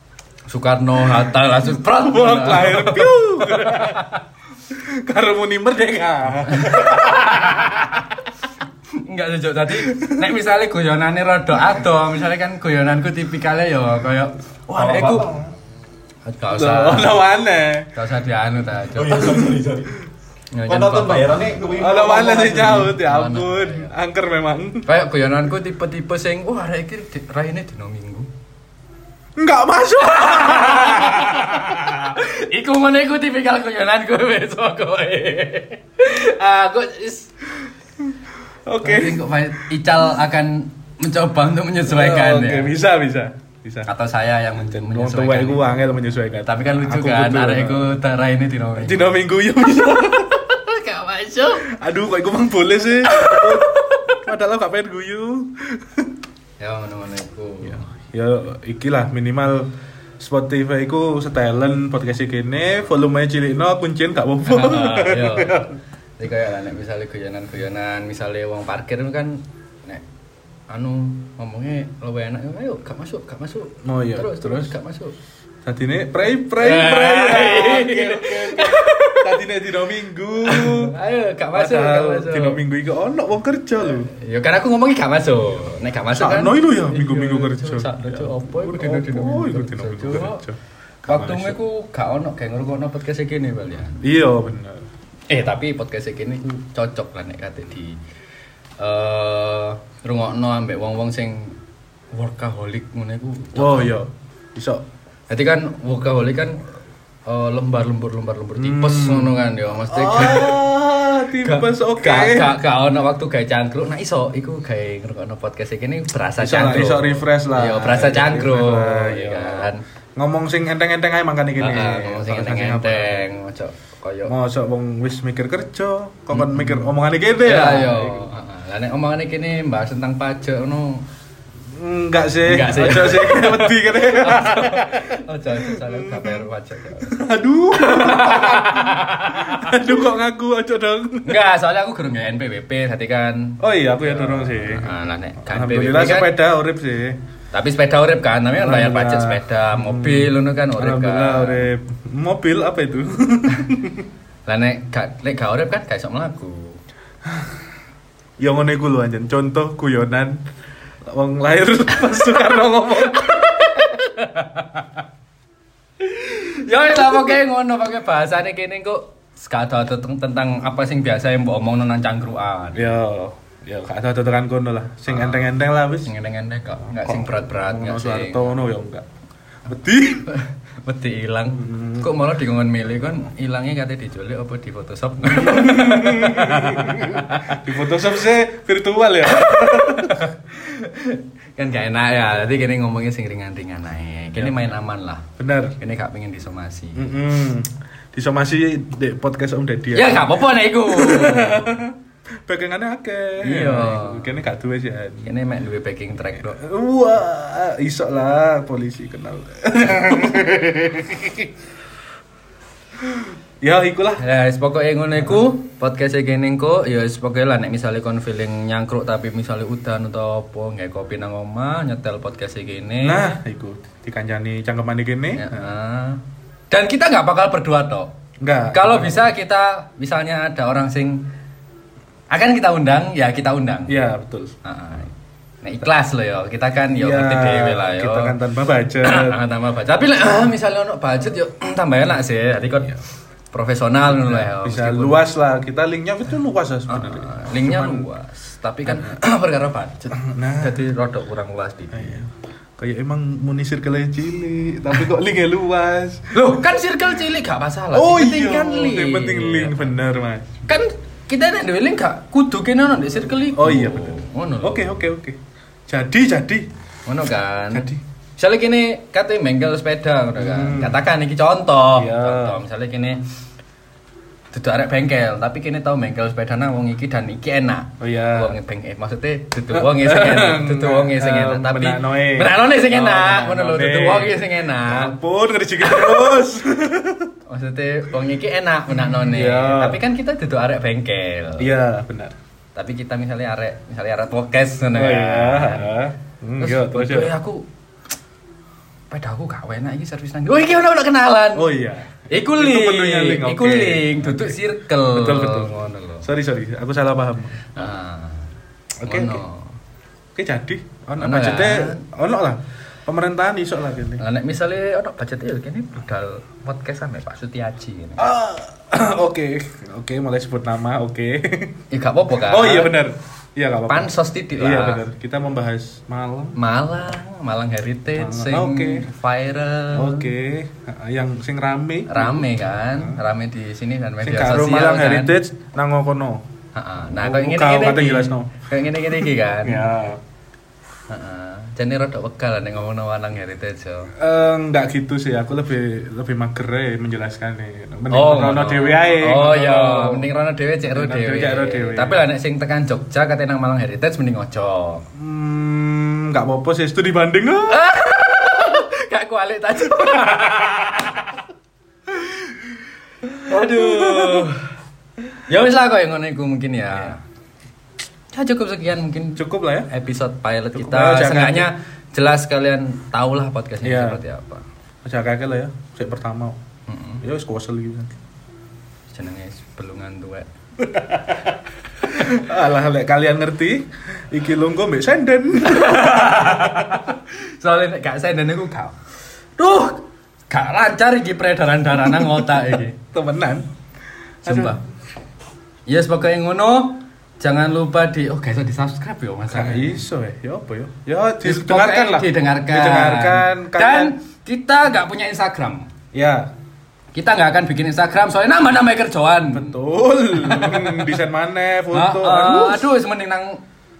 Soekarno Hatta langsung prot. Wah, lahir piu. Karo muni merdeka. Enggak cocok tadi. Nek misalnya guyonane rada ado, misalnya kan guyonanku tipikalnya ya kaya wah nek iku gak Loh, usah. ono maneh. Gak usah dianu ta, Oh Cok. iya, sorry, sorry, sorry. Ya, Kau jangan nonton bapak. bayarannya kewin. Ono maneh sih nyaut ya Ono. ampun. Angker memang. Kayak guyonanku tipe-tipe sing wah arek iki di- raine dino Minggu. Enggak masuk. Iku meneh iku tipikal guyonanku besok kowe. Aku is Oke. Nanti kok Pak Ical akan mencoba untuk menyesuaikan Oh, Oke, ya. bisa bisa. bisa. atau saya yang men- Wong tua menyesuaikan iku angel menyesuaikan. tapi kan lucu Aku kan kudu, arek nah. iku darah ini di nomor Dino minggu ya bisa. gak masuk Aduh, kok iku mang boleh sih. Padahal gak pengen guyu. ya ngono-ngono iku Ya ikilah minimal Spotify ku setelan podcast kene, volume cilikno kuncin gak apa-apa. Nah, Yo. Jadi kayak lah, nek misalnya guyonan-guyonan, misalnya uang parkir itu kan nek anu ngomongnya lebih enak, ayo gak masuk, gak masuk. Oh, iya. Terus, terus, Terus? gak masuk. Tadi ini pray pray Ah, pray. ya, Tadi ini dino minggu. Ayo gak masuk, gak Padahal masuk. dino minggu iki ono wong kerja lho. Ya karena aku ngomongnya gak masuk. Nek gak masuk kan. Sakno itu ya minggu-minggu kerja. Sakno itu opo iku Iku dino dino opo iku minggu dino minggu kerja. kerja. Gak Waktumu masuk. iku gak ono gak ngrungokno podcast iki nih, Bal ya. Iya bener. Eh tapi podcast iki niku cocok lah nek kate di eh rungokno ambek wong-wong sing workaholic ngono iku. Oh iya. Iso Jadi kan workaholic kan eh, lembar lembur lembar lembur tipes Hmm. ngono kan ya mesti Oh. Ah, tipes oke. Gak gak gak ono waktu gawe cangkruk. Nah iso iku gawe ngrungokno podcast iki niku berasa Iso lah, cangkruk. iso refresh lah. Iya, berasa Iso cangkruk. refresh lah, Iya iya. kan. Ngomong sing enteng-enteng ae makan iki. Heeh, Ah, ngomong sing ya? enteng-enteng, ojo koyo Mosok wong wis mikir kerja, kok kon mikir omongan iki Ya, ya. yo. Heeh. Lah nek omongane kene bahas tentang pajak ngono. Enggak sih. Enggak sih. Ojo sih wedi kene. Ojo ojo salah gak bayar pajak. ya. Aduh. Aduh kok ngaku ojo dong. Enggak, soalnya aku gurung ya NPWP tadi kan. Oh iya, aku ya dorong sih. Nah, lah nek kan NPWP Alhamdulillah kan- sepeda urip sih. Tapi sepeda urip kan, tapi kan bayar pajak Alhamdulillah. sepeda, mobil ngono kan urip Alhamdulillah kan. urip. Mobil apa itu? Lah nek gak nek gak urip kan gak iso mlaku. ya ngono iku lho anjen. Contoh guyonan wong lahir pas Soekarno ngomong. Ya wis lah pokoke ngono pakai bahasane kene kok sekadar tentang, tentang apa sing biasa yang mbok omongno nang cangkruan. Yo, yo Ya, gak ada tekan kono lah. Sing enteng-enteng lah wis. Sing enteng-enteng kok, Ah. enggak sing berat-berat Ono enggak sing. Soeharto ngono ya enggak. Wedi. Wedi ilang. Kok malah di ngon milih kan ilangnya katanya diculik apa di Photoshop. Di Photoshop sih virtual ya. kan gak enak ya. Jadi kene ngomongnya sing ringan-ringan ae. Kene main aman lah. Bener. Kene gak pengen disomasi. Hmm. Heeh. Disomasi di podcast Om Deddy. Ya gak apa-apa nek iku. Bagangannya akeh. Iya. Kene gak duwe sih. An. Kene mek duwe backing track dok. Wah, iso lah polisi kenal. ya, ikulah. Ya, wis pokoke ngono iku, podcast e kene engko ya wis pokoke lah nek misale kon feeling nyangkruk tapi misale udan atau apa, nggae kopi nang omah, nyetel podcast e kene. Nah, iku dikancani cangkeman iki nih. Ya. Dan kita nggak bakal berdua toh. Enggak. Kalau bisa kita misalnya ada orang sing akan kita undang, ya kita undang. Iya, betul. Heeh. Nah, ikhlas loh yo. Kita kan yo Iya, ngerti dhewe lah ya. yo. Kita kan tanpa budget. Ah, tambah budget. Tapi lah, ah, misalnya ono budget yo tambah enak sih. Jadi kan profesional ngono lah yo. Iya. Bisa Meskipun- luas lah. Kita linknya itu luas lah sebenarnya. Ah, linknya luas, tapi kan perkara budget. Nah. Jadi rodok kurang luas di. Iya. Kayak emang muni circle cilik, tapi kok linknya luas. Loh, Oh, kan circle cilik gak masalah. Yang penting kan link. Iya. iya, yang penting link bener mas. Kan kita nek dhewe link gak kudu kene ono di circle iku. Oh iya bener. Ngono. lho. Oke oke oke. Jadi jadi. Ngono kan. Jadi. Hmm. Misalnya kini kate mengkel sepeda ngono kan. Katakan iki contoh. Iya. Contoh misalnya kini duduk arek bengkel, tapi kini tau bengkel sepeda nang wong iki dan iki enak. Oh iya. Wong bengkel maksudnya duduk wong ya, e sing enak, duduk Nah, wong e sing enak, tapi Menaknoe. menaknoe sing enak, eh, Oh, ngono lho, duduk menaknoe. wong e sing enak. Ampun ngerjeki terus. Maksudnya wong iki enak menaknone. Iya. Tapi kan kita duduk arek bengkel. Iya benar. Tapi kita misalnya arek, misalnya arek podcast ngono Oh kan. iya. Hmm, Terus, Yo terus yo. "Eh, aku sepeda aku gak enak iki servis nang. Oh iki ono ono kenalan. Oh iya. Iku Itu link, menunya link, iku oke. link, duduk circle. Betul betul. Oh, Ngono lho. Sorry sorry, aku salah paham. Ah. Oke, Ngono. Oke jadi. Ono Ono ya? budgetnya, ono lah. Pemerintahan iso lah gini. Nah, nek misalnya ono budget ya kene budal podcast sampe Pak Sutiaji ini. Ah, Oke, oke mulai sebut nama, oke. Ya gak apa-apa kan. Oh iya benar. Iya enggak apa-apa. Pansos titik lah. Iya benar. Kita membahas malam. Malang, Malang Heritage Malang, sing oke. viral. Oke, yang sing rame. Rame kan? Rame di sini dan Sing media karo sosial. Malang kan? Heritage nang kono. Ha-ha. Nah, Oh, kayak ngene kau ngene iki. kata Kan. jelasno. Ya. Kayak ngene ngene iki kan. Ya. Heeh. Jadi rada wekal nek ngomong Wanang Heritage. yo. Eh, enggak gitu sih, aku lebih lebih mager ya menjelaskan nih. Mending Oh, ngono. rono dhewe ae. Oh ngono. iya, mending rono dhewe cek ro Rono dhewe, dhewe. cek ro dhewe. Tapi lah nek sing tekan Jogja kate nang Malang Heritage mending ojo. Hmm, enggak apa-apa sih, studi banding ah. Gak kualik tadi. Aduh. Ya wis lah kok yang ngono iku mungkin Iya. ya. Ya cukup sekian mungkin Cukup lah ya. episode pilot Cukup kita. lah, jangan- Seenggaknya jelas kalian tahulah podcastnya Iya. seperti apa. Aja kakek lah ya, sik pertama. Ya wis kosel gitu. Jenenge belungan tuwek. Alah lek kalian ngerti, iki lungguh mbek senden. Soalnya nek gak senden iku gak. Duh, gak lancar iki peredaran darah nang otak iki. Temenan. Sumpah. Ya yes, pokoknya ngono. Jangan lupa di oh guys, di subscribe yo Mas. Gak iso ya, ya apa ya? Ya didengarkan Pokoknya lah. Didengarkan. Didengarkan. Dan kalian- kita nggak punya Instagram. ya, Kita nggak akan bikin Instagram soalnya nama-nama kerjaan. betul. Hmm, Desain mana foto. Ah, ah, aduh. aduh, mending nang